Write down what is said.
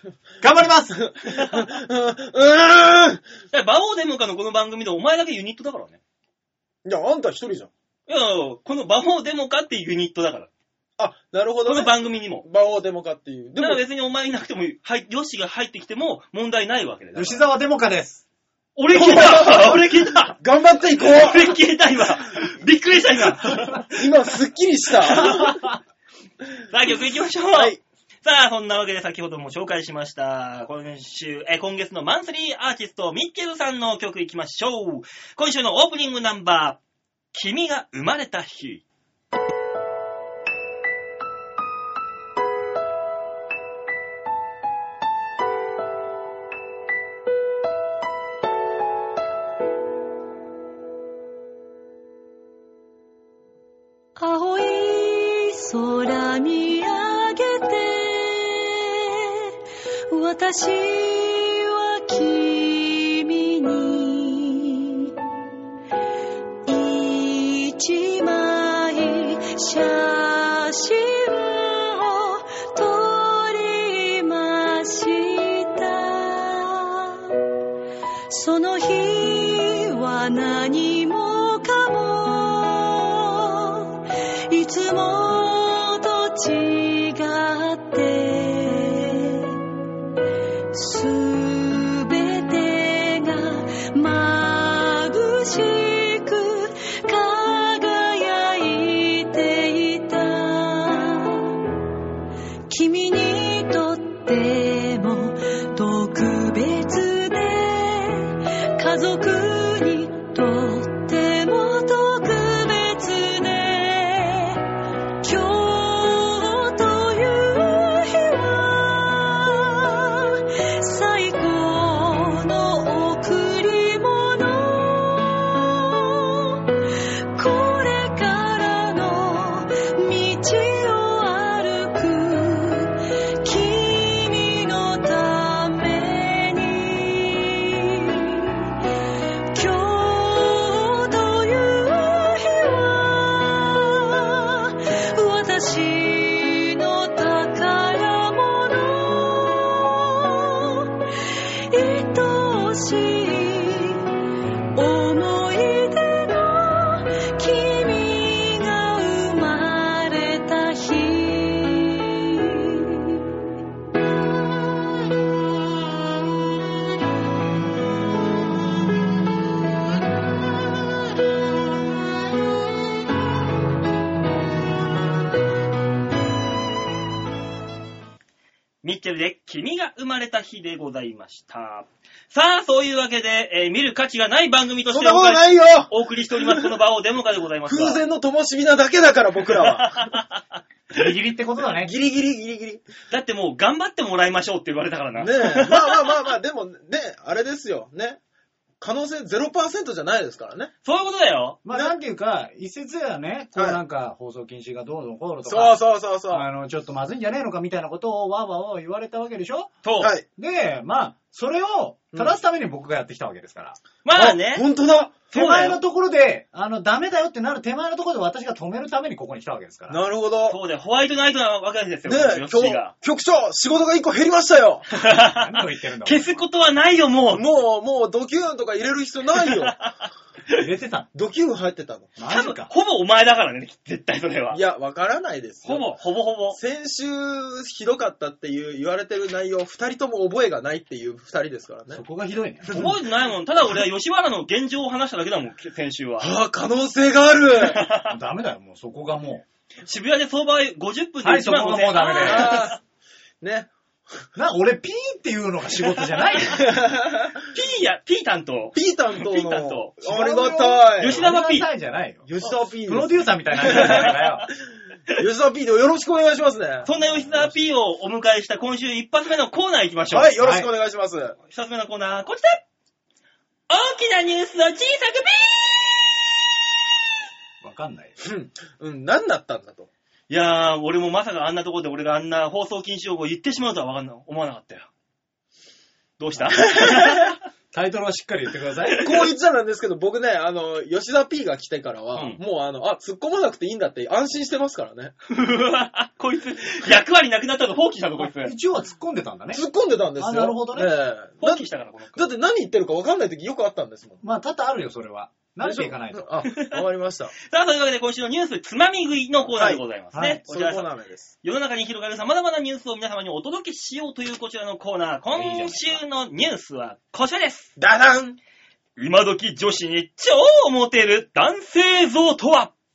頑張り ますうーん。だから、バオーデモカのこの番組でお前だけユニットだからね。いや、あんた一人じゃん。いや、このバオーデモカっていうユニットだから。あ、なるほこど、のね。番組にも。馬王デモかっていう。でだかもら、別にお前いなくても、はい、ヨッシーが入ってきても問題ないわけだよ。吉沢デモカです。俺聞いた 俺聞い た頑張っていこ俺う聞いた今びっくりした今さ今、すっきり した。あ曲行きましょう、はい。さあ、そんなわけで先ほども紹介しました、今週、え、今月のマンスリーアーティスト、ミッケルさんの曲いきましょう。今週のオープニングナンバー、君が生まれた日。青い空見上げて私は君に一枚写真を撮りましたその日は何もかもいつもと違ってすべてが眩しく輝いていた君にとっても特別で家族にとっても特別で今日という日は最高の贈り物これからの道を歩く君のために今日という日は私の宝物愛おしい思い出の君が生まれた日ミッチェルで君が生まれた日でございました。さあ、そういうわけで、えー見る価値がない番組とそしんてなおこと送りないよお送りしております、この場をデモカでございます空が。前の灯火なだけだから、僕らは。ギリギリってことだね。 ギリギリ、ギリギリ。ねだってもう頑張ってもらいましょうって言われたからな。え。まあまあまあまあ、でもね、あれですよ。ね。可能性0%じゃないですからね。そういうことだよ。まあ、ねなんていうか、一説ではね、こうはいなんか放送禁止がどうのこうのとか、そうそうそうそう。はあの、ちょっとまずいんじゃねえのかみたいなことをわーわーわー言われたわけでしょと、い。で、まあ、それを正すために僕がやってきたわけですから。まあね、本当だ。そ手うだ前のよ。ところで、あの、ダメだよってなる手前のところで私が止めるためにここに来たわけですから。なるほど。そうだよ。ホワイトナイトなわけですよ。ねえ、ヨッ今シー日が。、局長、仕事が1個減りましたよ。何を言ってるんだ消すことはないよ、もう。もう、もう、ドキュンとか入れる必要ないよ。入れてた。ドキュン入ってたの。。マ多ジ分か。ほぼお前だからね、絶対それはいや、わからないですよほぼ、ほぼほぼ。先週、ひどかったっていう言われてる内容、二人とも覚えがないっていう二人ですからそね。こがひどいね。覚えてないもん。ただ俺は吉原の現状を話しただけだもん、先週は。ああ、可能性があるダメだよ、もうそこがも渋谷で相場50分ではい1万そ5こは千もうダメだよあーね。 う。な、俺ピーっていうのが仕事じゃ ないよ。 P や、P 担当。ピー担当 P 担当の、ありがたい。吉田はピーありがたいじゃないよ。吉田 P ですプロデューサーみたいな感じじゃないかよ。吉田 P でよろしくお願いしますね。はそんな吉沢 P をお迎えした今週一発目のコーナー行きましょう。い、よろしくお願いします。一つ目のコーナー、こちら大きなニュースを小さくわかんないよ。うん、うん、何だったんだと。ピーいやー、俺もまさかあんなとこで俺があんな放送禁止用語を言ってしまうとはわかんな、思わなかったよ。どうしたタイトルはしっかり言ってください。こう言っちゃなんですけど、僕ね、あの、吉田 P が来てからは、うんもうあの、あ、突っ込まなくていいんだって安心してますからね。うわ こいつ、役割なくなったの放棄したぞ、こいつ。 一応は突っ込んでたんだね。突っ込んでたんですよ。あなるほどねええ放だ棄したから、このだって何言ってるか分かんない時よくあったんですもん。まあ、多々あるよ、それは。慣れていかないと。あ、わかり ました。さあ、というわけで今週のニュースつまみ食いのコーナーでございますね。はいはいこそちらのコーナー名です。世の中に広がる様々なニュースを皆様にお届けしようというこちらのコーナー。いいじゃな今いか週のニュースはこちらです。ダダン今時女子に超モテる男性像とは